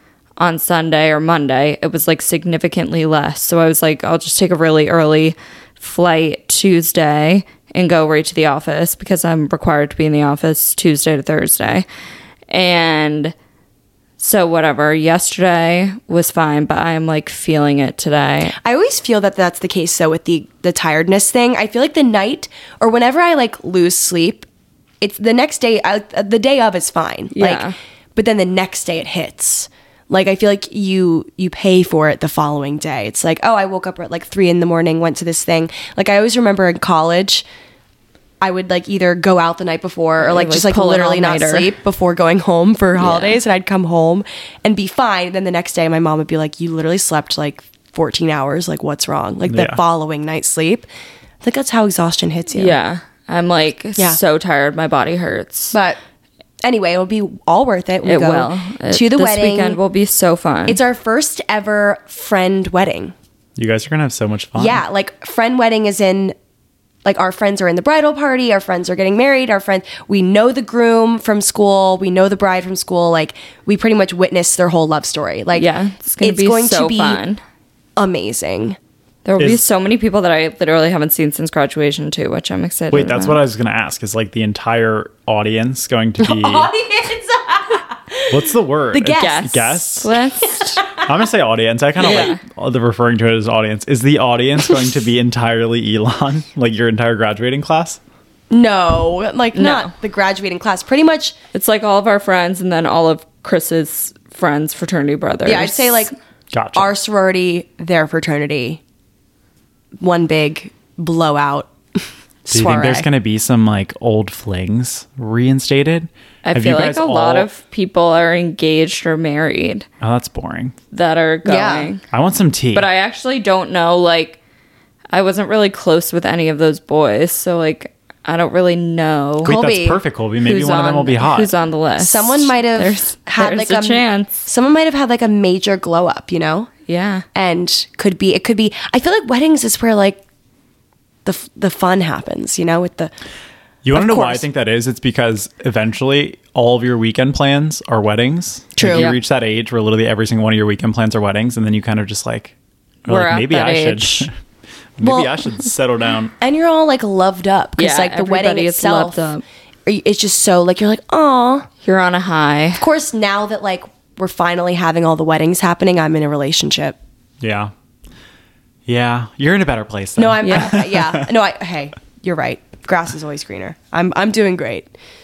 on Sunday or Monday. It was like significantly less. So I was like, I'll just take a really early flight Tuesday and go right to the office because I'm required to be in the office Tuesday to Thursday. And so whatever, yesterday was fine, but I'm like feeling it today. I always feel that that's the case though with the the tiredness thing. I feel like the night or whenever I like lose sleep, it's the next day. I, the day of is fine. Yeah. Like, but then the next day it hits. Like I feel like you you pay for it the following day. It's like oh I woke up at like three in the morning, went to this thing. Like I always remember in college. I would like either go out the night before or like like, just like pull an literally not all-nighter. sleep before going home for holidays and I'd come home and be fine. then the next day my mom would be like, You literally slept like 14 hours. Like, what's wrong? Like the Yeah. following night's sleep. I think that's how exhaustion hits you. Yeah. I'm like Yeah. so tired. My body hurts. But anyway, it'll be all worth it. when it we go will. It- to the this wedding. weekend will be so fun. it's our first ever friend wedding. you guys are gonna have so much fun. Yeah, like friend wedding is in like our friends are in the bridal party, our friends are getting married, our friends we know the groom from school, we know the bride from school, like we pretty much witness their whole love story. Like yeah. It's going to be so fun. amazing. There will be Is- so many people that I literally haven't seen since graduation too, which I'm excited. Wait, that's what about. I was gonna ask. Is like the entire audience going to be? Audience what's the word? The guess. guests. Guests? List. I'm gonna say audience. I kind of like the referring to it as audience. Is the audience going to be entirely Elon, like your entire graduating class? No, like No. not the graduating class. Pretty much it's like all of our friends and then all of Chris's friends, fraternity brothers. yeah, I'd say like Gotcha. our sorority, their fraternity. One big blowout. Do you think there's soiree. going to be some like old flings reinstated? I Have you feel like guys a lot all- of people are engaged or married Oh, that's boring. that are going. Yeah. I want some tea. But I actually don't know. Like, I wasn't really close with any of those boys, so like, I don't really know. Wait, Colby, that's perfect, Colby. Maybe who's one of them on- will be hot. Who's on the list? Someone might have There's- had there's like a chance. Someone might have had like a major glow up, you know, Yeah. and could be. It could be. I feel like weddings is where like the f- the fun happens, you know, with the You want Of to know why I course. think that is? It's because eventually all of your weekend plans are weddings. True. Like, you Yeah. reach that age where literally every single one of your weekend plans are weddings, and then you kind of just like, are We're like, at maybe that I age. should, maybe Well- I should settle down. and you're all like loved up because Yeah, like the wedding everybody is itself, loved up. y- it's just so like you're like, oh. You're on a high. Of course, now that like we're finally having all the weddings happening, I'm in a relationship. Yeah, yeah, you're in a better place. Though. No, I'm Yeah. yeah. yeah. No, I hey, you're right. Grass is always greener. I'm I'm doing great.